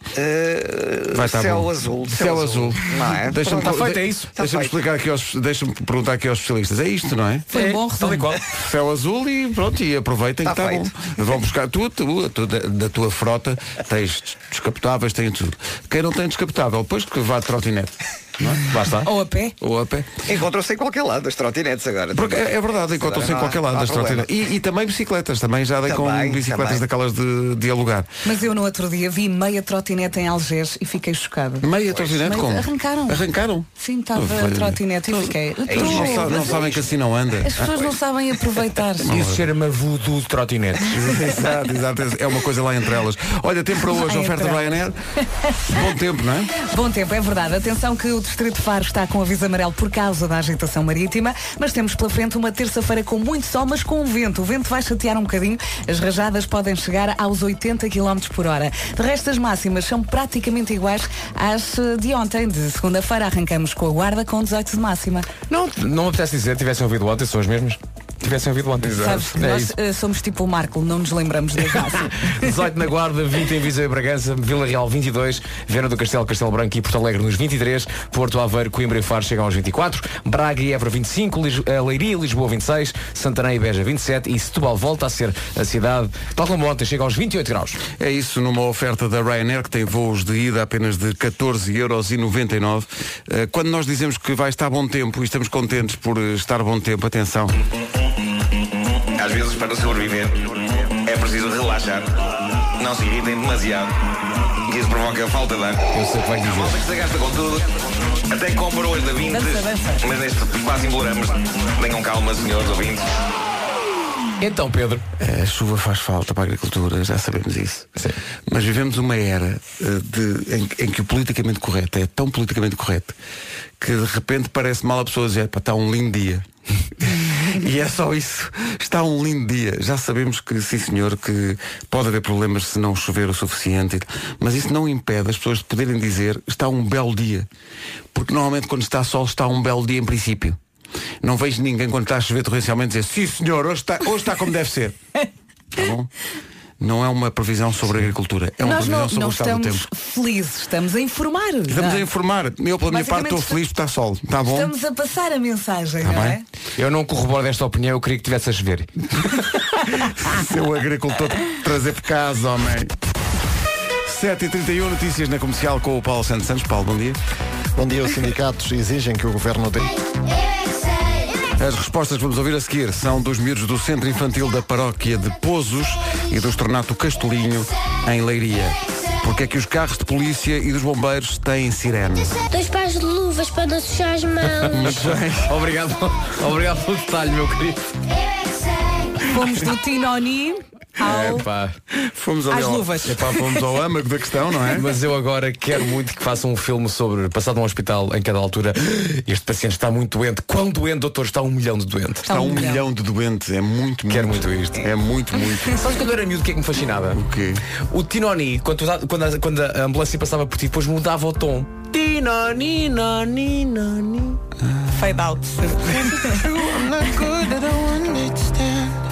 Eh, Vai estar céu bom. azul. Céu azul. Não é? Deixa-me Está feito, é isso? Deixa-me explicar aqui aos, deixa-me perguntar aqui aos especialistas. É isto, não é? Foi um bom resumo. qual. Céu azul e pronto, e aproveitem Está que está bom. Vão buscar tu, tu, tu da, da tua frota, tens descapotáveis, tens tudo. Quem não tem descapotável, depois que vá de trotinete. Não é? Lá está. Ou a pé. Ou a pé. Encontram-se em qualquer lado das trotinetes agora. Porque é, é verdade, encontram-se em qualquer lado das trotinetes. E, e também bicicletas, também já dei com Também, bicicletas também. daquelas de, de alugar. Mas eu no outro dia vi meia trotinete em Algés e fiquei chocada. Meia trotinete como? arrancaram. Arrancaram? Sim, estava a trotinete e fiquei. Eles não, "Tu, sa- não sabem que assim não anda. As pessoas não sabem aproveitar. Isso cheira-me a voodoo de trotinete. exato, exato. É uma coisa lá entre elas. Olha, tempo para hoje, Lá oferta entre Ryanair. Bom tempo, não é? Bom tempo, é verdade. Atenção que o Distrito de Faro está com aviso amarelo por causa da agitação marítima, mas temos pela frente uma terça-feira com muito sol, mas com vento. O vento vai chatear um bocadinho. As rajadas podem chegar aos 80 km por hora. De resto, as máximas são praticamente iguais às eh, de ontem. De segunda-feira arrancamos com a guarda com 18 de máxima. Não, não apetece dizer, tivessem ouvido ontem, são as mesmas. Tivessem ouvido ontem. Sabes que É nós eh, somos tipo o Marco, não nos lembramos das máximas. 18 na Guarda, 20 em Viseu e Bragança, Vila Real 22, Viana do Castelo, Castelo Branco e Porto Alegre nos 23, Porto Aveiro, Coimbra e Faro chegam aos 24, Braga e Évora 25, Lis- eh, Leiria e Lisboa 26, Santarém e Beja 27 e Setúbal volta a ser a cidade, tal como ontem, chega aos 28 graus. É isso numa oferta da Ryanair que tem voos de ida apenas de 14,99€. Eh, Quando nós dizemos que vai estar bom tempo e estamos contentes por estar bom tempo, atenção. Às vezes, para sobreviver, é preciso relaxar. Não se irritem demasiado. Isso provoca falta de ar. Eu sei o que vai Há dizer. malta que se gasta com tudo. Até compra hoje da 20. Dança, dança. Mas neste quase imploramos. Tenham calma, senhores ouvintes. Então, Pedro, A chuva faz falta para a agricultura, já sabemos isso. Sim. Mas vivemos uma era eh, de- em, em que o politicamente correto é tão politicamente correto que de repente parece mal a pessoa dizer, "Pá, está um lindo dia. e é só isso. Está um lindo dia. Já sabemos que, sim senhor, que pode haver problemas se não chover o suficiente. Mas isso não impede as pessoas de poderem dizer está um belo dia. Porque normalmente quando está sol está um belo dia em princípio. Não vejo ninguém quando está a chover torrencialmente dizer sim senhor, hoje está, hoje está como deve ser. Tá bom? Não é uma previsão sobre a agricultura, é uma Nós previsão não, sobre não o estado do estamos tempo. felizes, estamos a informar. Estamos não a é? informar. Eu, pela minha parte, estou Basicamente, feliz porque está sol. Está bom? Estamos a passar a mensagem, Tá não bem. é? eu não corroboro desta opinião, eu queria que tivesse a chover. Seu agricultor trazer por casa, homem. 7h31, notícias na comercial com o Paulo Santos Santos. Paulo, bom dia. Bom dia, os sindicatos exigem que o governo dê. As respostas que vamos ouvir a seguir são dos miúdos do Centro Infantil da Paróquia de Pozos e do Estornato Castolinho, em Leiria. Porque é que os carros de polícia e dos bombeiros têm sirene? Dois pares de luvas para não sujar as mãos. obrigado, obrigado pelo detalhe, meu querido. Fomos do Tinoni ao. Epá. Fomos ali Às ao, luvas. Epá, fomos ao âmago da questão, não é? Mas eu agora quero muito que façam um filme sobre passado num hospital em cada altura. Este paciente está muito doente. Quão doente, doutor? Está um milhão de doentes. Está um milhão de doentes, é muito, muito. Quero muito isto. É muito, muito. Sabes quando eu era miúdo o que é que me fascinava? O quê? O Tinoni, quando, quando, a, quando a ambulância passava por ti, depois mudava o tom. Tinoni, noni, noni. Fade out.